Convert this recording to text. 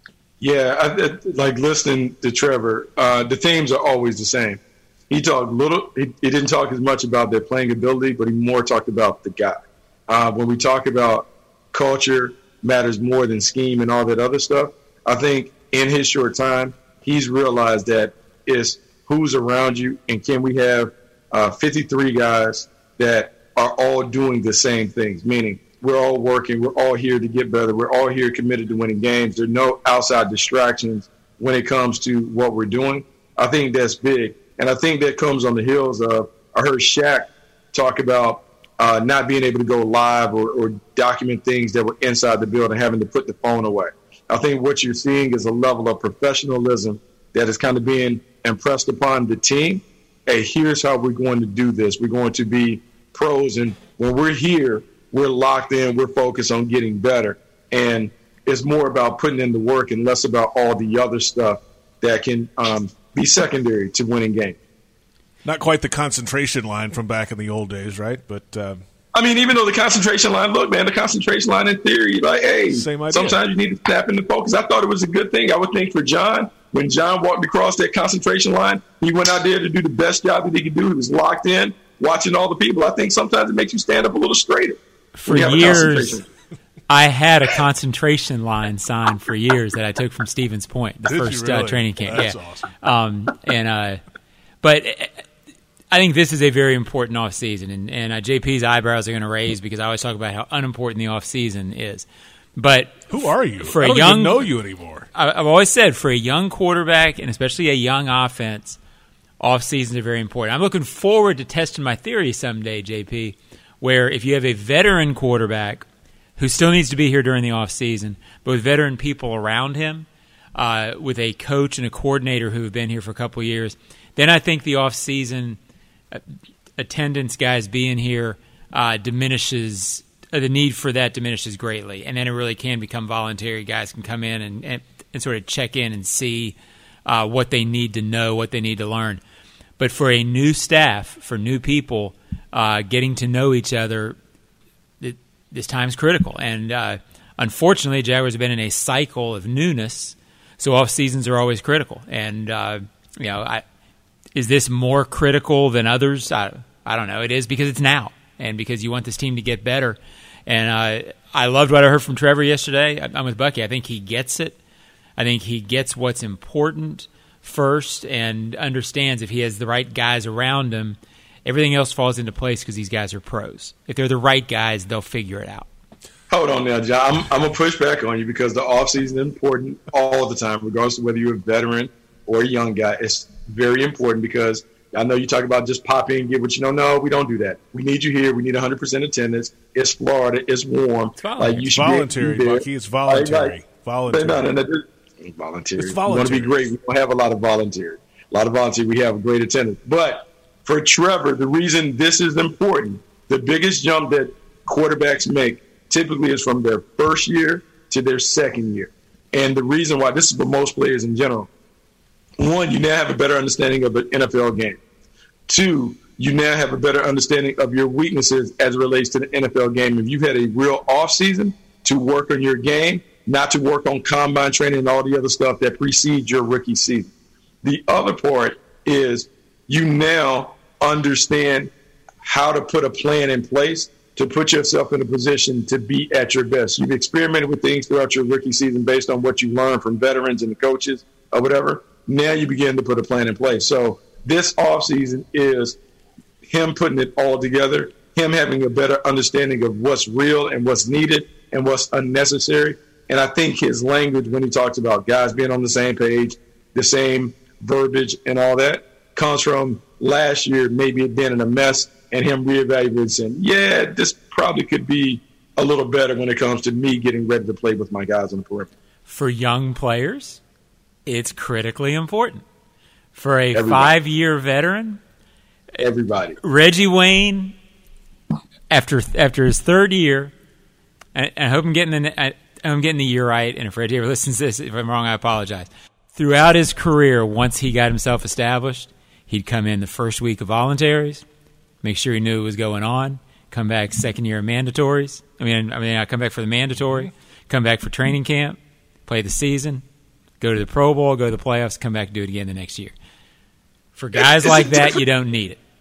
Yeah, I, I, like listening to Trevor, uh, the themes are always the same. He talked little. He, he, didn't talk as much about their playing ability, but he more talked about the guy. Uh, when we talk about culture matters more than scheme and all that other stuff, I think in his short time, he's realized that it's who's around you and can we have uh, 53 guys that are all doing the same things, meaning we're all working, we're all here to get better, we're all here committed to winning games. There are no outside distractions when it comes to what we're doing. I think that's big. And I think that comes on the heels of I heard Shaq talk about uh, not being able to go live or, or document things that were inside the building, having to put the phone away. I think what you're seeing is a level of professionalism that is kind of being impressed upon the team. Hey, here's how we're going to do this. We're going to be pros, and when we're here, we're locked in. We're focused on getting better, and it's more about putting in the work and less about all the other stuff that can um, be secondary to winning games. Not quite the concentration line from back in the old days, right? But um, I mean, even though the concentration line, look, man, the concentration line in theory, like, hey, sometimes you need to snap into focus. I thought it was a good thing. I would think for John, when John walked across that concentration line, he went out there to do the best job that he could do. He was locked in, watching all the people. I think sometimes it makes you stand up a little straighter. For years, I had a concentration line sign for years that I took from Stevens Point, the Did first really? uh, training camp. That's yeah. awesome. Um, and uh, but I think this is a very important off season, and, and uh, JP's eyebrows are going to raise because I always talk about how unimportant the off season is. But who are you? For I a don't young, even know you anymore. I, I've always said for a young quarterback and especially a young offense, off seasons are very important. I'm looking forward to testing my theory someday, JP, where if you have a veteran quarterback who still needs to be here during the off season, but with veteran people around him, uh, with a coach and a coordinator who have been here for a couple years, then I think the off season uh, attendance guys being here uh, diminishes uh, the need for that diminishes greatly, and then it really can become voluntary. Guys can come in and, and, and sort of check in and see uh, what they need to know, what they need to learn. But for a new staff, for new people, uh, getting to know each other, it, this time's critical. And uh, unfortunately, Jaguars have been in a cycle of newness, so off seasons are always critical. And uh, you know, I, is this more critical than others? I, I don't know. It is because it's now, and because you want this team to get better. And uh, I loved what I heard from Trevor yesterday. I'm with Bucky. I think he gets it. I think he gets what's important first and understands if he has the right guys around him, everything else falls into place because these guys are pros. If they're the right guys, they'll figure it out. Hold on now, John. I'm, I'm going to push back on you because the offseason is important all the time, regardless of whether you're a veteran or a young guy. It's very important because I know you talk about just pop in, get what you know. No, we don't do that. We need you here. We need 100% attendance. It's Florida. It's warm. It's like you It's should be able to voluntary, be. Bucky. It's voluntary. Like, Voluntary. No, no, no, no. It's voluntary. It's We want to be great. We don't have a lot of volunteer. A lot of volunteer. We have a great attendance. But for Trevor, the reason this is important, the biggest jump that quarterbacks make typically is from their first year to their second year. And the reason why this is for most players in general. One, you now have a better understanding of the NFL game. Two, you now have a better understanding of your weaknesses as it relates to the NFL game. If you've had a real off season to work on your game, not to work on combine training and all the other stuff that precedes your rookie season. The other part is you now understand how to put a plan in place to put yourself in a position to be at your best. You've experimented with things throughout your rookie season based on what you learned from veterans and the coaches or whatever. Now you begin to put a plan in place. So this offseason is him putting it all together, him having a better understanding of what's real and what's needed and what's unnecessary. And I think his language when he talks about guys being on the same page, the same verbiage and all that comes from last year, maybe it been in a mess and him reevaluating saying, yeah, this probably could be a little better when it comes to me getting ready to play with my guys on the perimeter. For young players, it's critically important. For a Everybody. five year veteran, Everybody. Reggie Wayne, after after his third year, and, and I hope I'm getting the I, I'm getting the year right. And if Reggie ever listens to this, if I'm wrong, I apologize. Throughout his career, once he got himself established, he'd come in the first week of voluntaries, make sure he knew what was going on, come back second year of mandatories. I mean, I mean, I come back for the mandatory, come back for training camp, play the season, go to the Pro Bowl, go to the playoffs, come back and do it again the next year. For guys like that, you don't need it.